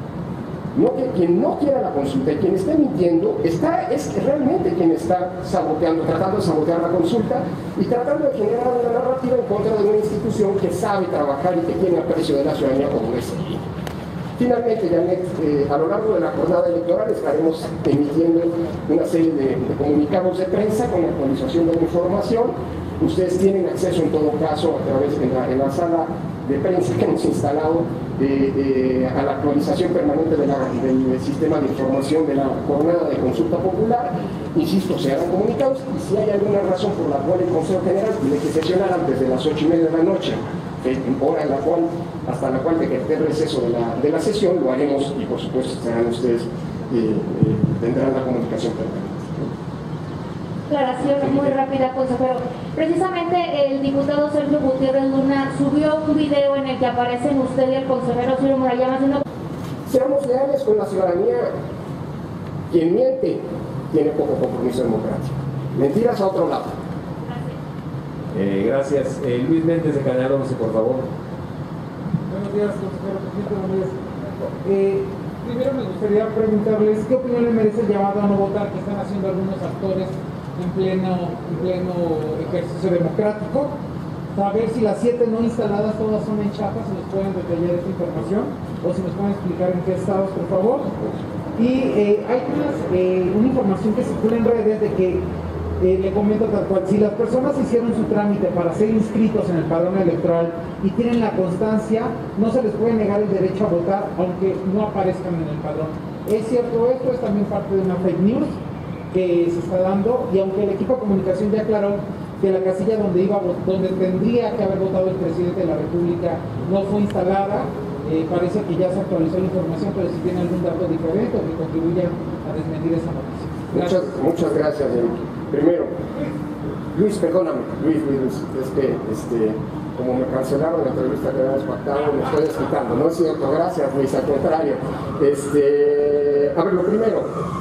No que quien no quiera la consulta y quien esté mintiendo está, es realmente quien está saboteando, tratando de sabotear la consulta y tratando de generar una narrativa en contra de una institución que sabe trabajar y que tiene aprecio de la ciudadanía como es el Finalmente, Janet, eh, a lo largo de la jornada electoral estaremos emitiendo una serie de, comunicados de prensa con la actualización de la información. Ustedes tienen acceso en todo caso a través de en la sala de prensa que hemos instalado a la actualización permanente del sistema de información de la jornada de consulta popular. Insisto, se harán comunicados y si hay alguna razón por la cual el Consejo General tiene que sesionar antes de las ocho y media de la noche, hora en la cual, hasta la cual decrete el receso de la, sesión, lo haremos y por supuesto serán ustedes, eh, eh, tendrán la comunicación permanente aclaración muy rápida, consejero. Precisamente el diputado Sergio Gutiérrez Luna subió un video en el que aparecen usted y el consejero Ciro Murayama haciendo... Seamos leales con la ciudadanía. Quien miente tiene poco compromiso democrático. Mentiras a otro lado. Gracias. Eh, gracias. Eh, Luis Méndez de Canal 11, por favor. Buenos días, consejero presidente. Eh, primero me gustaría preguntarles qué opinión le merece el llamado a no votar que están haciendo algunos actores en pleno, pleno ejercicio democrático. Saber si las siete no instaladas todas son en Chiapas, si nos pueden detallar esta información o si nos pueden explicar en qué estados, por favor. Y eh, hay eh, una información que circula en redes de que eh, le comento tal cual, si las personas hicieron su trámite para ser inscritos en el padrón electoral y tienen la constancia, no se les puede negar el derecho a votar aunque no aparezcan en el padrón. ¿Es cierto esto? ¿Es también parte de una fake news? Que se está dando y aunque el equipo de comunicación ya aclaró que la casilla donde iba donde tendría que haber votado el presidente de la República no fue instalada, eh, parece que ya se actualizó la información, pero si tiene algún dato diferente o que contribuya a desmentir esa noticia. Muchas, muchas gracias, Primero, Luis, perdóname, Luis, Luis, es que este, como me cancelaron la entrevista que habíamos pactado, me estoy explicando. No es cierto, gracias Luis, al contrario. Este, a ver, lo primero,